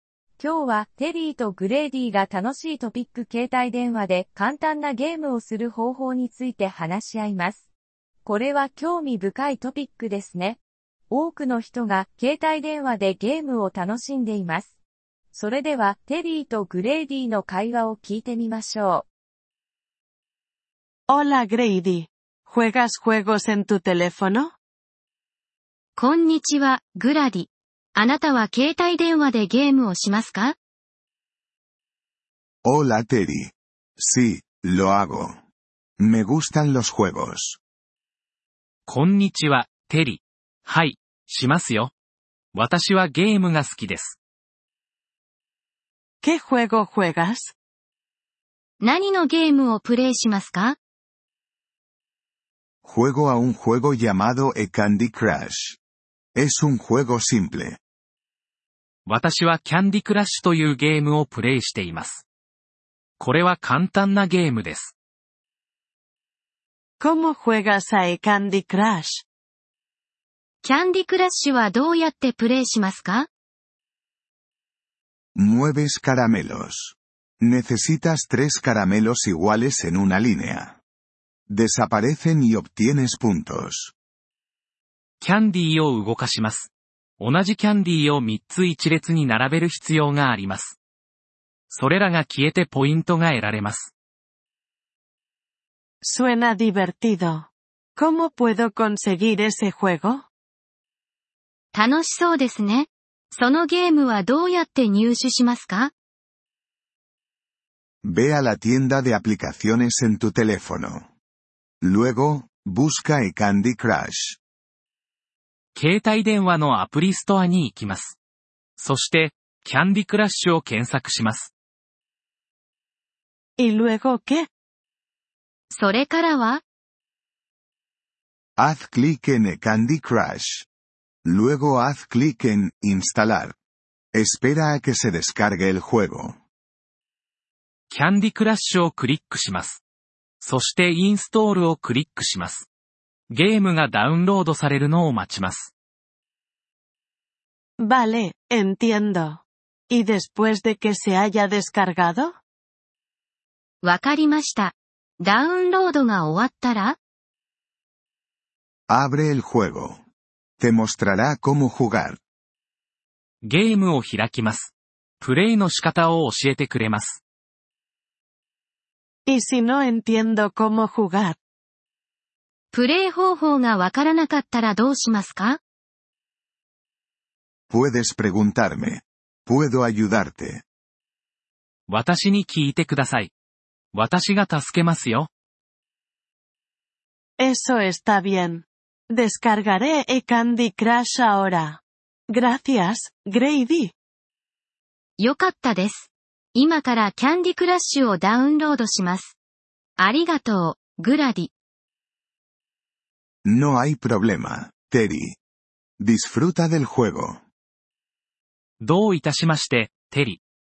今日は、テリーとグレーディが楽しいトピック携帯電話で簡単なゲームをする方法について話し合います。これは興味深いトピックですね。多くの人が携帯電話でゲームを楽しんでいます。それでは、テリーとグレーディの会話を聞いてみましょう。Hola Grady. ¿Juegas juegos en tu teléfono? こんにちは、グラディ。あなたは携帯電話でゲームをしますか Hola Terry. Sí, lo hago. Me gustan los juegos. こんにちは、テリ。はい、しますよ。私はゲームが好きです。¿Qué juego juegas? 何のゲームをプレイしますか Juego a un juego llamado e Candy Crush. Es un juego simple. 私はキャンディクラッシュというゲームをプレイしています。これは簡単なゲームです。¿Cómo juegas a Candy Crush? キャンディクラッシュはどうやってプレイしますか Mueves caramelos. Necesitas tres caramelos iguales en una línea. Desaparecen y obtienes puntos. キャンディーを動かします。同じキャンディーを3つ一列に並べる必要があります。それらが消えてポイントが得られます。Suena divertido. ¿Cómo puedo conseguir ese juego? 楽しそうですね。そのゲームはどうやって入手しますか Ve a la tienda de aplicaciones en tu teléfono. Luego, busca e Candy Crush. 携帯電話のアプリストアに行きます。そして、キャンディクラッシュを検索します。¿Y luego qué? それからは Haz clic en e Candy Crush. Luego haz clic en Instalar. Espera a que se descargue el juego. キャンディクラッシュをクリックします。そしてインストールをクリックします。ゲームがダウンロードされるのを待ちます。Vale, entiendo. ¿Y después de que se haya descargado? わかりました。ダウンロードが終わったら Abre el juego. Te mostrará cómo jugar. ゲームを開きます。プレイの仕方を教えてくれます。¿Y si no entiendo cómo jugar? プレイ方法がわからなかったらどうしますか Puedes preguntarme. Puedo ayudarte. 私に聞いてください。私が助けますよ。Eso está bien. Descargaré e Candy Crush ahora. Gracias, Grady. よかったです。今からキャンディクラッシュをダウンロードします。ありがとう、グラディ。No hay problema, Terry. Disfruta del juego. どういたしまして、テリ。